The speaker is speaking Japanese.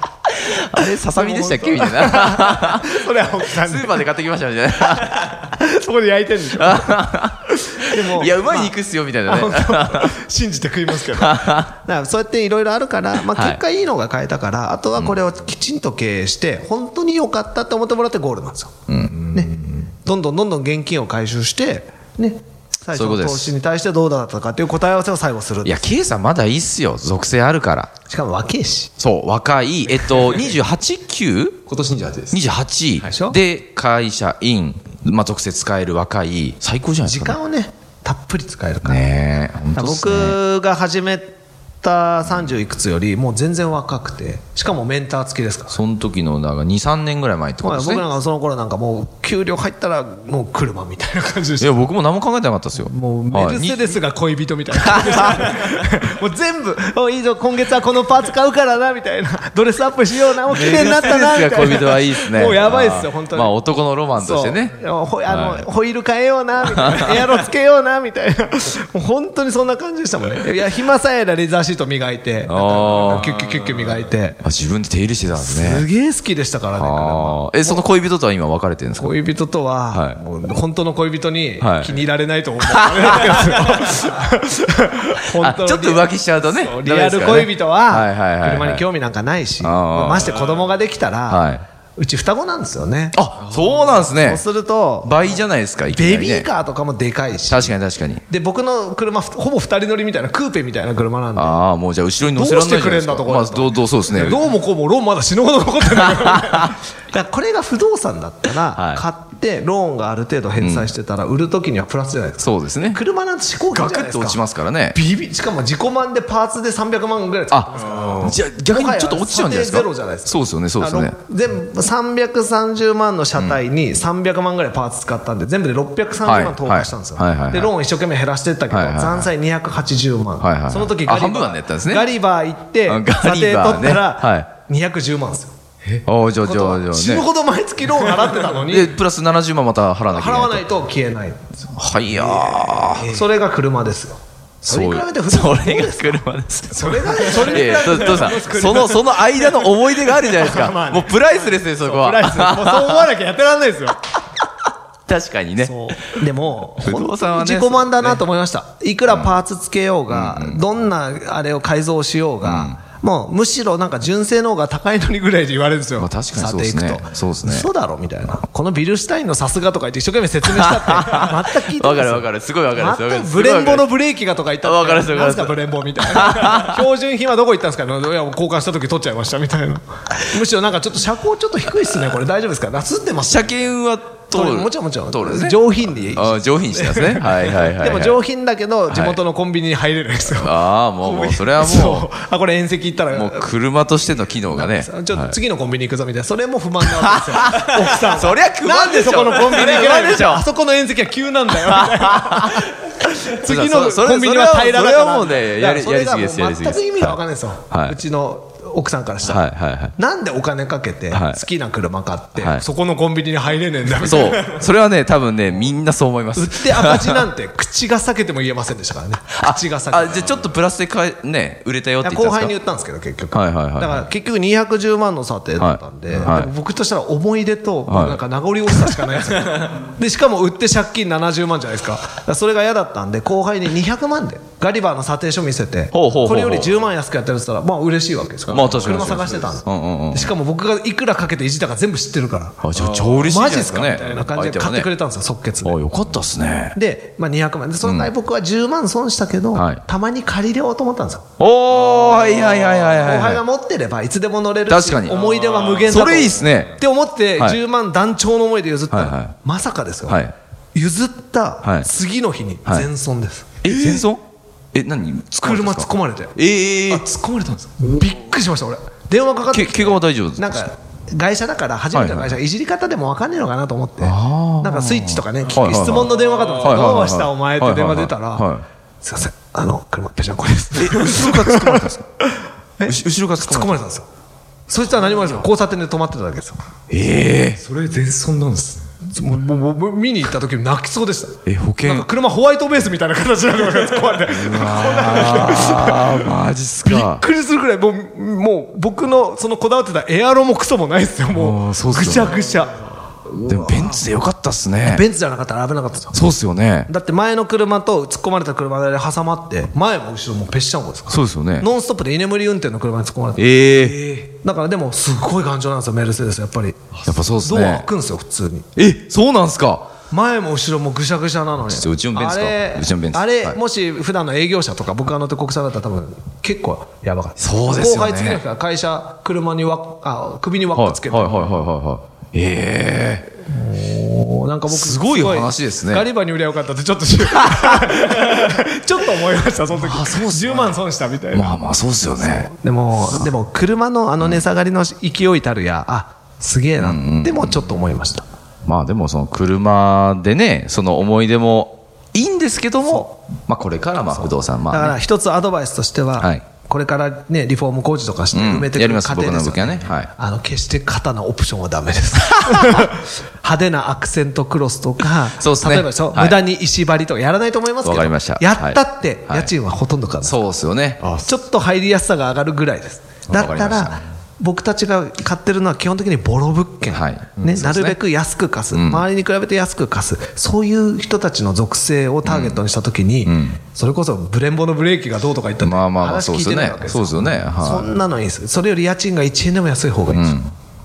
あれささみでしたっけみたいなそれは本スーパーで買ってきましたみたい当に そこで焼いてるんでしょでなもいやうまい肉っすよみたいなね 信じて食いますけ どはだからそうやっていろいろあるから、まはあ、い結果いいのが変えたから、あとはこれをきちんと経営して本当に良かったって思ってもらってゴールなんですよ、ね、どんどんどんどん現金を回収して、ね、最初そういうことので投す資に対してどうだったかっていう答え合わせを最後するいや K さんまだいいっすよ属性あるからしかも若いしそう若いえっ と 289? 今年28ですでしょ28で会社員、まあ、属性使える若い最高じゃないです時か、ね、間をねたっぷり使えるから、ねえ本当っすね僕が始めた30いくつよりもう全然若くてしかもメンター付きですからその時のだから23年ぐらい前ってことまあです僕ねなんかその頃なんかもう給料入ったらもう車みたいな感じでしいや僕も何も考えてなかったですよもうメはいルセデスが恋人みたいな もう全部おいいぞ今月はこのパーツ買うからなみたいなドレスアップしようなお綺麗になったなメルセみデスがたい恋な人はいいですねもうやばいっすよ本当にまあ男のロマンとしてねそうほあの、はいホイール変えようなみたい なエアロつけようなみたいなもう本当にそんな感じでしたもんねいや暇さえあればレザーシート磨いてなんかあーキュッキュッキュッキュ磨いてあ自分で手入れしてたんですすねげえ好きでしたからねあーえその恋人とは今別れてるんですか恋人とは、はいもう本当の恋人にはい気に入られな いと思う、本当あにちょっと浮気しちゃうとねそうリダメアですルからね恋人はいはいはいははい車に興味なんかないし、あーまして子供ができたら、はいうち双子なんですよね。あそうなんですそうねすると、倍じゃないですかいきなりベねビーカーとかもでかいし、確かに確かにで僕の車、ほぼ二人乗りみたいな、クーペみたいな車なんで、ああもうじゃあ後ろに乗せられないじゃないですかどうしてくれんだところですまあどうどうそうですねどうもこうもローンまだ死ぬほど残ってるだからこれが不動産だったら、はい買ってローンがある程度返済してたら、売るときにはプラスじゃないですかそうですね車なんて飛行機じゃガないクでッすとか落ちますからねビビしかも自己満でパーツで300万ぐらい使ってますからあじゃあ逆にちょっと落ちちゃうんじゃないですか査定ゼロじゃないですかそうですよねそうですよねあの全部330万の車体に300万ぐらいパーツ使ったんで全部で630は万い投下したんですよ、はいはいはいでローン一生懸命減らしてったけど、はいはいはい残債280万、はいはいはいその時ガあリ半分バまでやったんですーねガリバー行ってあガリバー査定取ったねら210万ですよ、ああじゃあじゃあじ死ゃぬあねほど毎月ローン払ってたのでにプラス70万また払わなきゃいけ払ないわないと消えないはいやーそれが車ですよそれに比べて普通それが車ですそれがそれに比えべえととさんそのその間の思い出があるじゃないで すかまあねもうプライスレスですよそこプライはスもうそう思わなきゃやってらんないですよ 確かにね そうでも、不動産はね自己満だなと思いました、いくらパーツつけようが、どんなあれを改造しようが、もうむしろなんか純正の方が高いのにぐらいで言われるんですよ、まあ確かにそうですね査定いくとそうですね嘘だろみたいな、このビルシュタインのさすがとか言って、一生懸命説明し たって、全く聞いてなわかいんでするよわかるすごいわかる全くすブごいわレかンるボのブレーキがとか言ったってわかるわかるなんすかブレンボみたい な標準品はどこ行ったんですかいや交換した時取っちゃいましたみたいなむしろなんかちょっと車高ちょっと低いっすねこれ大丈夫ですかすってます車検は通るもちろんもちろん通るんですね上品でいいあー上品してますねはいはいはいはいでも上品だけど地元のコンビニに入れるんですよ、ああもうもうそれは そもうあこれ遠赤行ったらうもう車としての機能がねちょっと次のコンビニ行くぞみたいなそれも不満なわけですよ 奥さんはそりゃ不なん満ででしそょこのコンビニ行けないそのりゃ不満でしょあそこの遠赤は急なんだ よみたいな次そのうそうそれコンビニは平らだかそられはもうねやりだからそれがやりすぎですやりすぎですもう全く意味が分かんないんですよ、はいうちの奥さんからしたら、はいはいはいなんでお金かけては好いきな車買って、はいそこのコンビニに入れねえんだみたいなそうそれはね多分ねみんなそう思いま売っすて赤字なんて口が裂けても言えませんでしたからね口が裂け あてじゃあちょっとプラスでかえね売れたよって言った後んです輩かに言ったんですけど結局、はいはいはいはいだから結局210万の査定だったんで,、はいはいでも僕としたら思い出と、はいなんか名残惜しさしかないんですよでしかも売って借金70万じゃないですかだからそれが嫌だったんで後輩に200万でガリバーの査定書見せてほうほうほうほうこれより10万安くやってるって言ったらまあ嬉しいわけですから、まあ確かに車探してたんです、うんうんうんでしかも僕がいくらかけていじったか全部知ってるからあじゃあ超嬉しいじゃなマいジでですすかかねみたいな感じで買ってくれたんですよ即決であよかったっすねで、まあ、200万でその代わり僕は10万損したけど、はいたまに借りれようと思ったんですよおーはいはいはいはいはい後輩がは持ってればいつでも乗れる確しかに思い出は無限だとそれいいっすねって思ってはい10万断腸の思いで譲ったら、はいはいまさかですよ、はい譲っはたい次の日にはい全損です、いえ戦争え何車突っ込むまれてええあ突っ込まれたんですよびっくりしました俺電話かかってけきて怪我は大丈夫ですなんか会社だから初めてのはい会社いじり方でも分かんねえのかなと思ってあーなんかスイッチとかねいはいはい質問の電話かと思ってはいはいはいどうしたお前って電話出たはいはいはいらはいすいませんあの車ペシャンコですえ後ろから突っ込まれたんですかえうし後ろから突突っっ込込ままれれたんですよそいつは何もないですよ交差点で止まってただけですよたええそれ全損なんですもうもうもう見に行った時に泣きそうでしたえ保険なんか車ホワイトベースみたいな形なのが突っ 込まれてこんなあーマジっすびっかくりするくらいもうもう僕のそのこだわってたエアロもクソもないですよもあうーそうっすよぐねちゃぐちゃでもベンツでよかったっすねベンツじゃなかったら危なかったですよそうっすよねだって前の車と突っ込まれた車で挟まって前も後ろもぺっしゃんこですからそうですよねノンストップで居眠り運転の車に突っ込まれてええだからでもすごい頑丈なんですよメルセデスやっぱりやっぱそうっすドア開ねくんですよ普通にえそうなんすか前も後ろもぐしゃぐしゃなのにちょっとうちのベンツかあれうちのベンツあれ、はいもし普段の営業者とか僕が乗って国産だったら多分結構やばかったそうですよね後輩つけなくて会社車にわあ首に輪っはいかつけて、はいはいはいはいええもうなんか僕すごい話ですねガリバに売りゃよかったってちょっとしちょ っと思いましたその時あそうっすね10万損したみたいなまあまあそうっすよねでもでも車のあの値下がりの勢いたるやあすげえなでもちょっと思いましたまあでもその車でねその思い出もいいんですけどもまあこれからまあ不動産だかまあらね一つアドバイスとしては、はいこれからねリフォーム工事とかしてうん埋めてやりくるます過程ですよ、僕ねの動きはねはいあの決して肩のオプションはダメです 派手なアクセントクロスとかそうっすね例えばそう、はい無駄に石張りとかやらないと思いますけどわかりましたやったってはい家賃はほとんどかな、そうっすよね ちょっと入りやすさが上がるぐらいですだっわかたりましたら僕たちが買ってるのは基本的にボロ物件、はいねうんなるべく安く貸す、周りに比べて安く貸すそういう人たちの属性をターゲットにしたときに、それこそブレンボのブレーキがどうとか言ったってまあまあまあ話そうっ聞いすてよないねわけですそうよっすよねそはんなのいいですそれより家賃が1円でも安い方がいいです、い